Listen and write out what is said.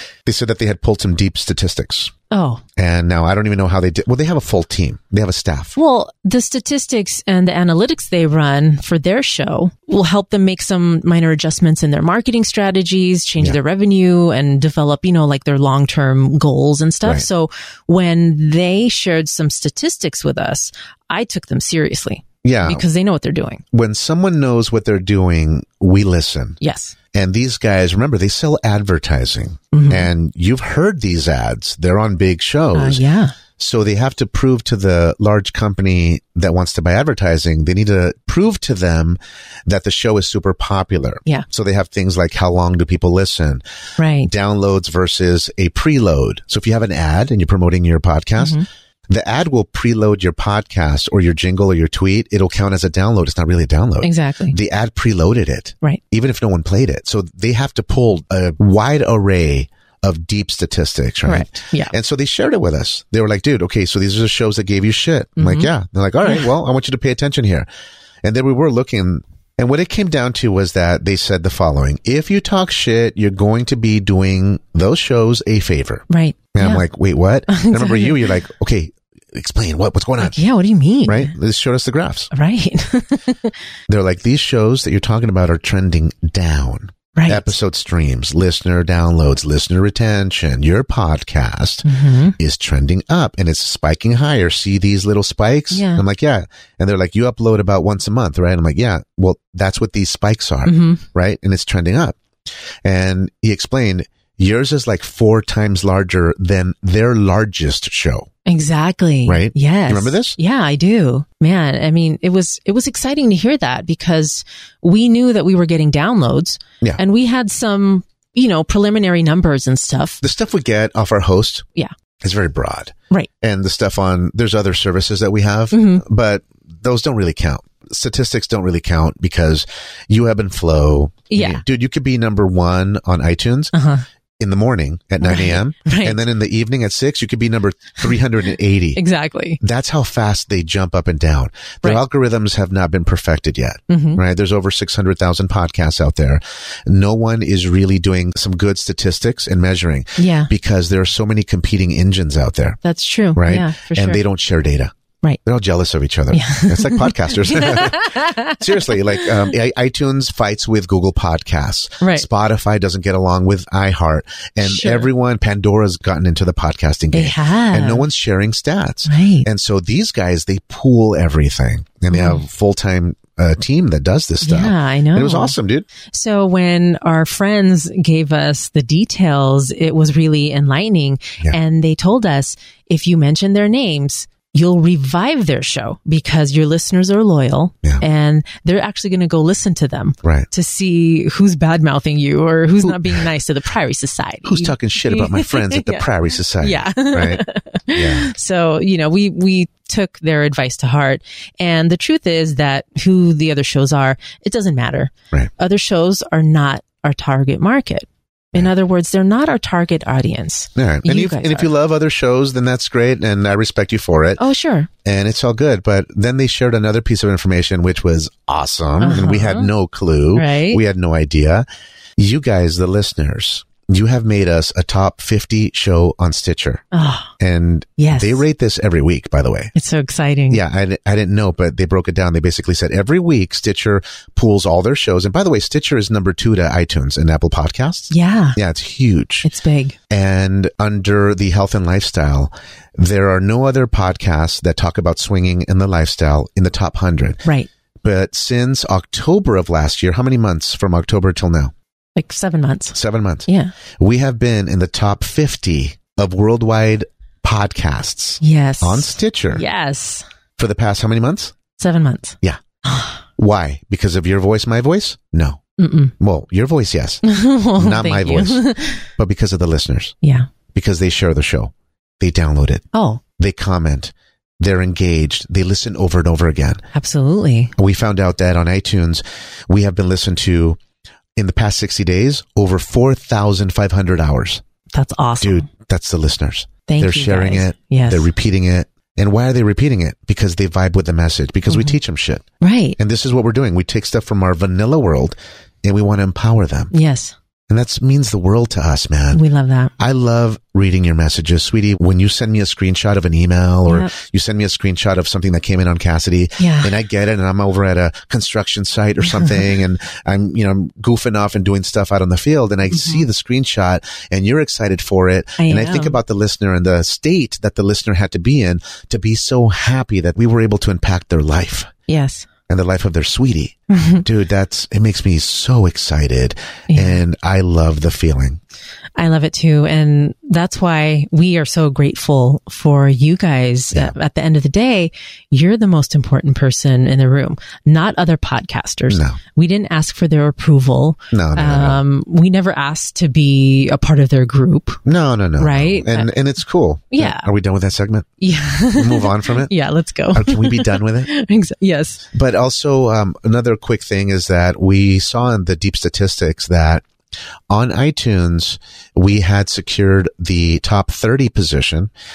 they said that they had pulled some deep statistics Oh, and now i don't even know how they did well they have a full team they have a staff well, the statistics and the analytics they run for their show will help them make some minor adjustments in their marketing strategies, change Yeah. their revenue and develop, you know, like their long term goals and stuff. Right. So when they shared some statistics with us, I took them seriously. yeah because they know what they're doing. when someone knows what they're doing we listen Yes. And these guys, remember, they sell advertising. Mm-hmm. And you've heard these ads. They're on big Uh, shows. yeah. So they have to prove to the large company that wants to buy advertising, they need to prove to them that the show is super popular. Yeah. So they have things like how long do people listen? Right. downloads versus a preload. So if you have an ad and you're promoting your podcast, Mm-hmm. the ad will preload your podcast or your jingle or your tweet. It'll count as a download. It's not really a download. Exactly. The ad preloaded it. Right. Even if no one played it. So they have to pull a wide array of deep statistics, right? Correct. Yeah. And so they shared it with us. They were like, dude, okay, so these are the shows that gave you shit. I'm Mm-hmm. like, yeah. They're like, all right, well, I want you to pay attention here. And then we were looking and what it came down to was that they said the following. If you talk shit, you're going to be doing those shows a favor. Right. And yeah. I'm like, wait, what? I remember you, you're like, okay, explain what, what's going on? Like, yeah, what do you mean? Right? They showed us the graphs. Right. They're like, these shows that you're talking about are trending down. right. Episode streams, listener downloads, listener retention, your podcast Mm-hmm. is trending up and it's spiking higher. See these little spikes? Yeah. I'm like, yeah. And they're like, you upload about once a month, right? I'm like, yeah. Well, that's what these spikes are, Mm-hmm. right? And it's trending up. And he explained yours is like four times larger than their largest show. Exactly. Right? You Yes. remember this? Yeah, I do. Man, I mean, it was it was exciting to hear that because we knew that we were getting downloads. Yeah. And we had some, you know, preliminary numbers and stuff. The stuff we get off our host Yeah. is very broad. Right. and the stuff on there's other services that we have, Mm-hmm. but those don't really count. Statistics don't really count because you ebb and flow. Yeah. I mean, dude, you could be number one on iTunes Uh-huh. in the morning at 9 a.m. right. And then in the evening at six, you could be number 380. Exactly. That's how fast they jump up and down. Their Right. algorithms have not been perfected yet, Mm-hmm. right? There's over 600,000 podcasts out there. No one is really doing some good statistics and measuring Yeah. because there are so many competing engines out there That's true. right? Yeah, for and sure. they don't share data. Right. They're all jealous of each other. It's like podcasters. Seriously, like um, I- iTunes fights with Google Podcasts. Right. Spotify doesn't get along with iHeart. And Sure. everyone, Pandora's gotten into the podcasting They game. have. And no one's sharing stats. Right. And so these guys, they pool everything and they have full time uh, team that does this stuff. Yeah, I know. And it was awesome, dude. So when our friends gave us the details, it was really enlightening. Yeah. And they told us if you mention their names, you'll revive their show because your listeners are loyal Yeah. and they're actually going to go listen to them Right. to see who's bad mouthing you or who's not being nice to the Priory Society. Who's talking shit about my friends at the Yeah. Prairie Society? Yeah. Right. Yeah. So, you know, we, we took their advice to heart. And the truth is that who the other shows are, it doesn't matter. Right. Other shows are not our target market. In other words, they're not our target audience. All right. And, You if, guys and if are. you love other shows, then that's great. And I respect you for it. Oh, sure. And it's all good. But then they shared another piece of information, which was awesome. And we had no clue. Uh-huh. Right. We had no idea. You guys, the listeners, you have made us a top 50 show on Stitcher. Oh, And Yes. they rate this every week, by the way. it's so exciting. Yeah, I, di- I didn't know, but they broke it down. They basically said every week Stitcher pulls all their shows. And by the way, Stitcher is number two to iTunes and Apple Podcasts. Yeah. Yeah, it's huge. It's big. And under the health and lifestyle, there are no other podcasts that talk about swinging and the lifestyle in the top 100. Right. But since October of last year, how many months from October till now? Like seven months. Seven months. Yeah. We have been in the top 50 of worldwide podcasts Yes. on Stitcher Yes. for the past how many months? Seven months. Why? Because of your voice, my voice? No. Mm-mm. Well, your voice, yes, Not my voice. but because of the listeners, yeah. because they share the show, they download it. Oh, they comment, they're engaged, they listen over and over again. absolutely. We found out that on iTunes, we have been listened to in the past 60 days over 4,500 hours. That's awesome. Dude, that's the listeners. Thank they're you, sharing guys. it. Yes. They're repeating it. And why are they repeating it? Because they vibe with the message, because Mm-hmm. we teach them shit. Right. And this is what we're doing. We take stuff from our vanilla world and we want to empower them. Yes. And that means the world to us, man. We love that. I love reading your messages, sweetie. When you send me a screenshot of an email or Yeah. you send me a screenshot of something that came in on Cassidy Yeah. and I get it and I'm over at a construction site or something and I'm, you know, I'm goofing off and doing stuff out on the field and I see the screenshot and you're excited for it. Mm-hmm. I and I am. think about the listener and the state that the listener had to be in to be so happy that we were able to impact their life Yes. and the life of their sweetie. Dude, that's, it makes me so excited Yeah. and I love the feeling. I love it too. And that's why we are so grateful for you guys. Yeah. Uh, At the end of the day, you're the most important person in the room, not other podcasters. No. We didn't ask for their approval. No, no, no, no. Um, we never asked to be a part of their group. No, no, no. Right? no. And and it's cool. Yeah. Are we done with that segment? Yeah. Move on from it? yeah. Let's go. Or Can we be done with it? Exa- yes. But also, um, another quick thing is that we saw in the deep statistics that On iTunes, we had secured the top 30 position